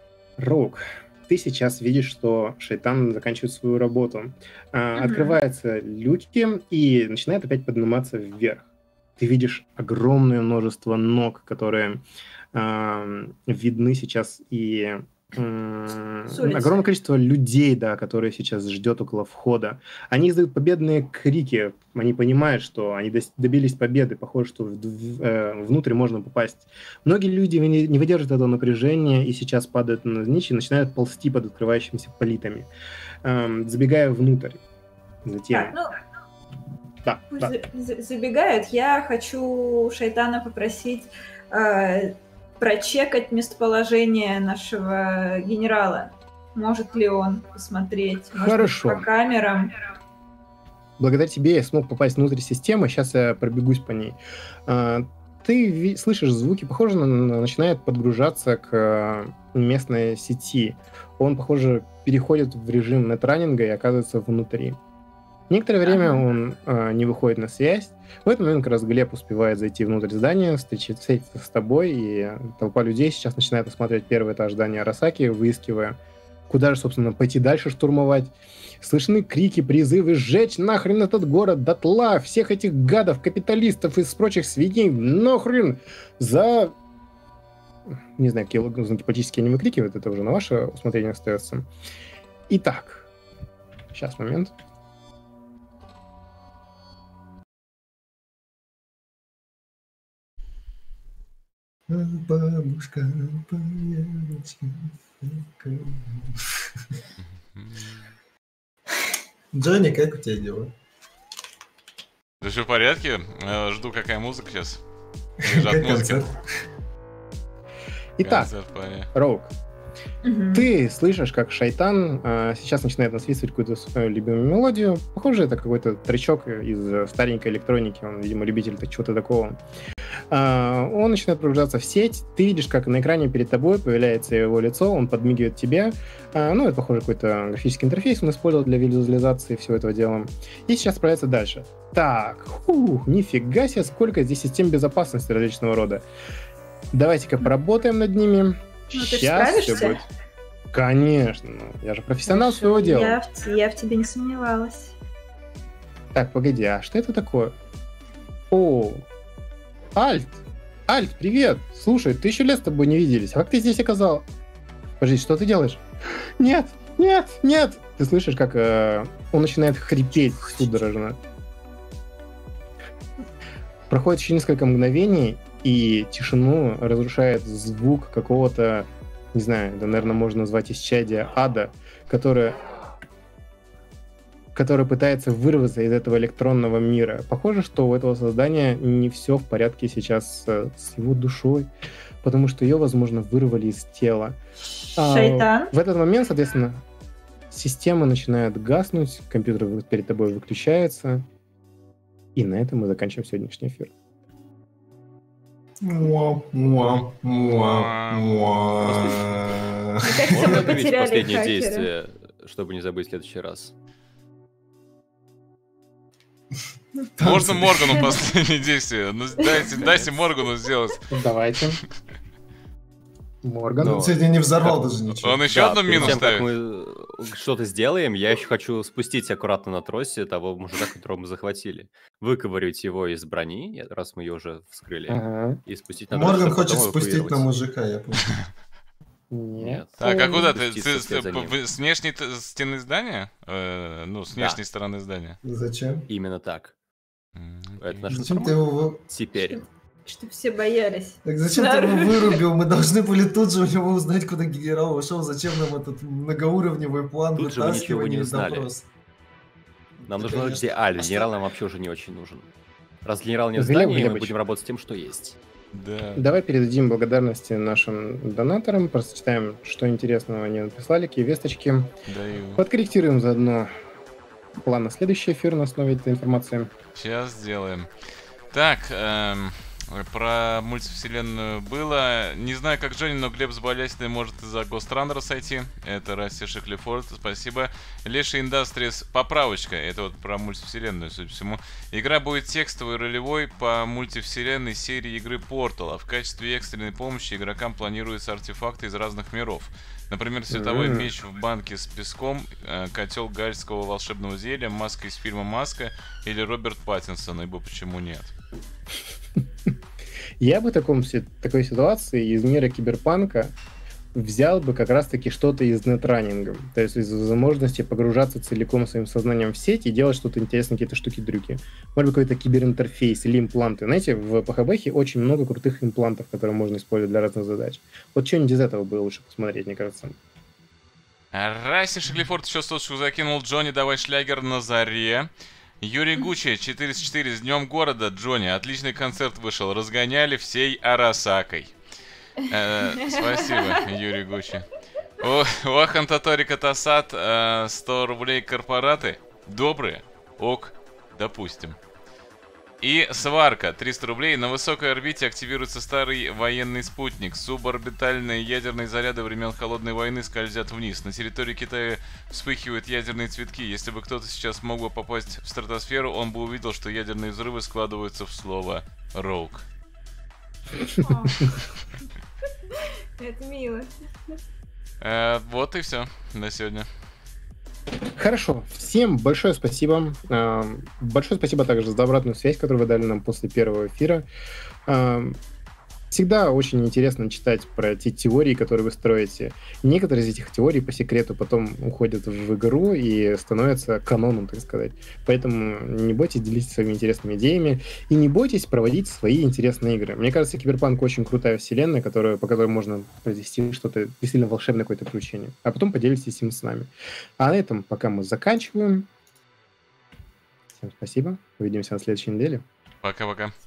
Роук, ты сейчас видишь, что шайтан заканчивает свою работу. Мгм. Открываются люки и начинает опять подниматься вверх. Ты видишь огромное множество ног, которые ам, видны сейчас и. Огромное количество людей, да, которые сейчас ждет около входа. Они издают победные крики. Они понимают, что они добились победы. Похоже, что э, внутрь можно попасть. Многие люди не выдерживают этого напряжения и сейчас падают на ничь и начинают ползти под открывающимися политами, эм, забегая внутрь. Затем, Так, ну, да, пусть да. за- за- забегают. Я хочу Шайтана попросить э, прочекать местоположение нашего генерала. Может ли он посмотреть? Может быть, Хорошо. по камерам. Благодаря тебе я смог попасть внутрь системы, сейчас я пробегусь по ней. А, Ты слышишь звуки, похоже, на- начинает подгружаться к э, местной сети. Он, похоже, переходит в режим нетранинга и оказывается внутри. Некоторое время Ага. он э, не выходит на связь. В этот момент как раз Глеб успевает зайти внутрь здания, встретиться с тобой, и толпа людей сейчас начинает осматривать первый этаж здания Арасаки, выискивая, куда же, собственно, пойти дальше штурмовать. Слышны крики, призывы сжечь нахрен этот город дотла, всех этих гадов, капиталистов и прочих свиней, нахрен за... Не знаю, какие лог- знаки политические они выкрикивают, это уже на ваше усмотрение остается. Итак, сейчас, момент. Бабушка появится. Джонни, как у тебя дела? Да все в порядке? Э, Жду, какая музыка сейчас. Лежат Как музыки. концерт? Итак. Роук, Мгм. Ты слышишь, как Шайтан а, сейчас начинает насвистывать какую-то свою любимую мелодию. Похоже, это какой-то тречок из э, старенькой электроники. Он, видимо, любитель чего-то такого. А, он начинает погружаться в сеть. Ты видишь, как на экране перед тобой появляется его лицо. Он подмигивает тебе. А, ну, это, похоже, какой-то графический интерфейс он использовал для визуализации всего этого дела. И сейчас отправляется дальше. Так, фух, нифига себе, сколько здесь систем безопасности различного рода. Давайте-ка поработаем над ними. Ну, всё справишься? будет. Конечно, ну, я же профессионал Хорошо, своего дела. Я в, я в тебе не сомневалась. Так, погоди, а что это такое? О, Альт! Альт, привет! Слушай, ты еще лет с тобой не виделись. Как ты здесь оказал? Подожди, что ты делаешь? Нет, нет, нет! Ты слышишь, как э, он начинает хрипеть судорожно. Проходит еще несколько мгновений, и тишину разрушает звук какого-то, не знаю, это, наверное, можно назвать исчадие ада, которое которое пытается вырваться из этого электронного мира. Похоже, что у этого создания не все в порядке сейчас э, с его душой, потому что ее, возможно, вырвали из тела. А, Шайтан? в этот момент, соответственно, система начинает гаснуть, компьютер перед тобой выключается, и на этом мы заканчиваем сегодняшний эфир. Муа, муа, муа, Можно потеряли последнее действие, чтобы не забыть в следующий раз? Можно Моргану последнее действие. Ну, дайте, дайте Моргану сделать. Давайте. Морган. Он сегодня не взорвал даже ничего. Он еще Да, одну перед мину тем, как ставит. мы что-то сделаем, я еще хочу спустить аккуратно на тросе того мужика, которого мы захватили. Выковырять его из брони, раз мы ее уже вскрыли, Ага. и спустить на тросе, Морган хочет спустить на мужика, я понял. Нет. Так, а куда ты? Ты- с внешней стены здания? Э, Ну, с внешней стороны здания. Зачем? Именно так. Это окей. наш Зачем ты его... Теперь. Что все боялись. Так зачем ты его вырубил? Мы должны были тут же у него узнать, куда генерал ушел. Зачем нам этот многоуровневый план Тут же мы ничего не узнали. допрос? Нам Да, нужно конечно. где Аль. А Генерал нам вообще уже не очень нужен. Раз генерал не в Глеб здании, мы Глебович. будем работать с тем, что есть. Да. Давай передадим благодарности нашим донаторам, прочитаем, что интересного они нам прислали, какие весточки. Даю. Подкорректируем заодно план на следующий эфир на основе этой информации. Сейчас сделаем. Так, эм, про мультивселенную было. Не знаю, как Джонни, но Глеб с Болясиной может из-за Гостранера сойти. Это Расти Шехлифорд, спасибо. Леша Индастрис, поправочка. Это вот про мультивселенную, судя по всему. Игра будет текстовой ролевой по мультивселенной серии игры Portal. А в качестве экстренной помощи игрокам планируются артефакты из разных миров. Например, световой mm-hmm. меч в банке с песком, э, котел гальского волшебного зелья, маска из фильма «Маска» или Роберт Паттинсон, ибо почему нет? Я бы в таком, такой ситуации из мира киберпанка взял бы как раз-таки что-то из нетранинга, то есть из возможности погружаться целиком своим сознанием в сеть и делать что-то интересное, какие-то штуки-дрюки. Может быть, какой-то киберинтерфейс или импланты. Знаете, в PHB очень много крутых имплантов, которые можно использовать для разных задач. Вот что-нибудь из этого было лучше посмотреть, мне кажется. Расси Шеглифорд еще соточку закинул. Джонни, давай шлягер на заре. Юрий Гучи, 404, с Днем Города, Джонни. Отличный концерт вышел. Разгоняли всей Арасакой. Э, спасибо, Юрий Гучи. Вахан Таторика Тасат, 100 рублей корпораты. Добрые? Ок, допустим. И сварка, 300 рублей. На высокой орбите активируется старый военный спутник. Суборбитальные ядерные заряды времен Холодной войны скользят вниз. На территории Китая вспыхивают ядерные цветки. Если бы кто-то сейчас мог бы попасть в стратосферу, он бы увидел, что ядерные взрывы складываются в слово «роук». Это мило. Э, вот и все на сегодня. Хорошо, всем большое спасибо. Э, большое спасибо также за обратную связь, которую вы дали нам после первого эфира. Всегда очень интересно читать про те теории, которые вы строите. Некоторые из этих теорий по секрету потом уходят в игру и становятся каноном, так сказать. Поэтому не бойтесь делиться своими интересными идеями и не бойтесь проводить свои интересные игры. Мне кажется, Киберпанк очень крутая вселенная, которая, по которой можно произвести что-то действительно волшебное какое-то приключение. А потом поделитесь им с нами. А на этом пока мы заканчиваем. Всем спасибо. Увидимся на следующей неделе. Пока-пока.